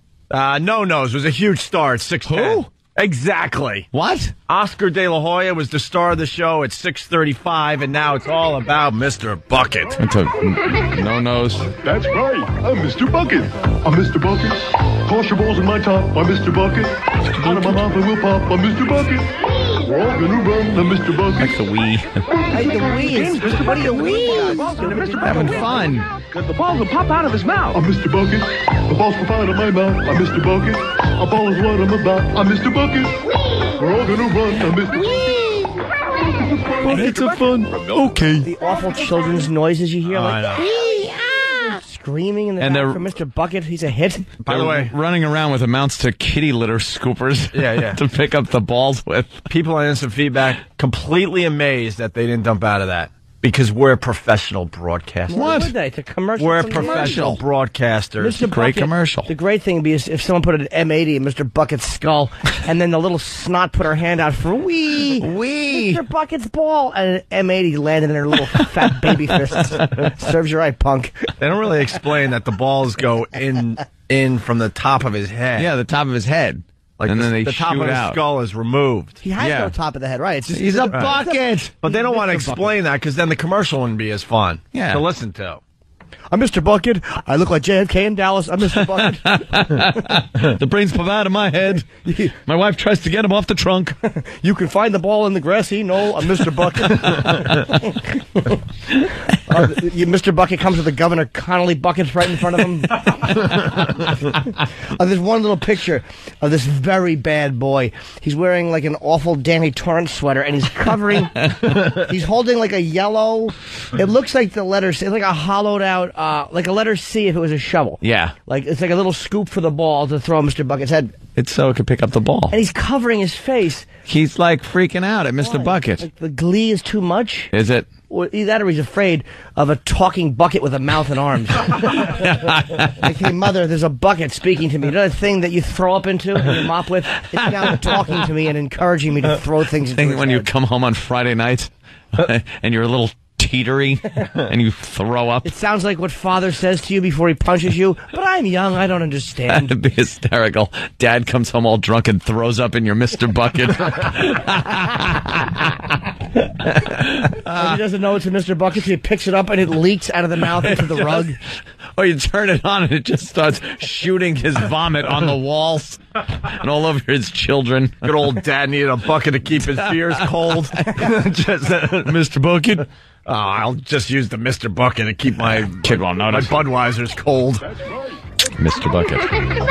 Uh, no Nose was a huge star at six ten. Who? Exactly. What? Oscar De La Hoya was the star of the show at six thirty-five, and now it's all about Mr. Bucket. It's a no nose. That's right. I'm Mr. Bucket. I'm Mr. Bucket. Toss your balls in my top. I'm Mr. Bucket. Out of my mouth I will pop. I'm Mr. Bucket. We're all gonna run. I'm Mr. Bucket. The wee. Hey, the wee is, what are you wee? Balls into Mr. Bucket Having fun. The balls will pop out of his mouth. I'm Mr. Bucket. The balls pop out of my mouth. I'm Mr. Bucket. A ball is what I'm about. I'm Mr. Bucket. We're all gonna run. I'm Mr. Bucket. It's a fun. Okay. The awful children's noises you hear, I like know. wee, ah, screaming in the And back they're- for Mr. Bucket. He's a hit. By the way, running around with amounts to kitty litter scoopers. Yeah, yeah. to pick up the balls with. people on instant feedback completely amazed that they didn't dump out of that because we're professional broadcasters. Why would they? It's a commercial. We're from the professional commercial. broadcasters. Mr. Great Bucket- commercial. The great thing would be is if someone put an M80 in Mr. Bucket's skull, and then the little snot put her hand out for wee, Wee. Mr. Bucket's ball, and an M80 landed in her little fat baby fist. Serves you right, punk. They don't really explain that the balls go in in from the top of his head. Yeah, the top of his head. like and the, then they the top shoot of his out. skull is removed. He has Yeah. no top of the head, right? It's just, He's a Right. bucket. But they don't want to Mr. Bucket. explain that because then the commercial wouldn't be as fun Yeah. to listen to. I'm Mr. Bucket. I look like JFK in Dallas. I'm Mr. Bucket. the brains pop out of my head. My wife tries to get him off the trunk. you can find the ball in the grassy knoll. I'm Mr. Bucket. Uh, Mr. Bucket comes with the Governor Connolly buckets right in front of him. uh, there's one little picture of this very bad boy. He's wearing like an awful Danny Torrance sweater, and he's covering. he's holding like a yellow. It looks like the letters. It's like a hollowed out, uh, like a letter C if it was a shovel. Yeah. Like it's like a little scoop for the ball to throw Mr. Bucket's head, It's so it could pick up the ball. and he's covering his face. He's like freaking out at Mr. Bucket. Like the glee is too much. Is it? Or either that or he's afraid of a talking bucket with a mouth and arms. like, hey, mother, there's a bucket speaking to me. You know the thing that you throw up into and you mop with? It's now talking to me and encouraging me to throw things into Think when you come home on Friday night and you're a little teetery and you throw up. It sounds like what father says to you before he punches you, but I'm young. I don't understand. That'd be hysterical. Dad comes home all drunk and throws up in your Mr. Bucket. And he doesn't know it's a Mr. Bucket, so he picks it up and it leaks out of the mouth into the rug. or you turn it on and it just starts shooting his vomit on the walls and all over his children. Good old dad needed a bucket to keep his beers cold. just, uh, Mr. Bucket. Oh, I'll just use the Mr. Bucket to keep my Kid won't my notice. Budweiser's cold. Mr. Bucket.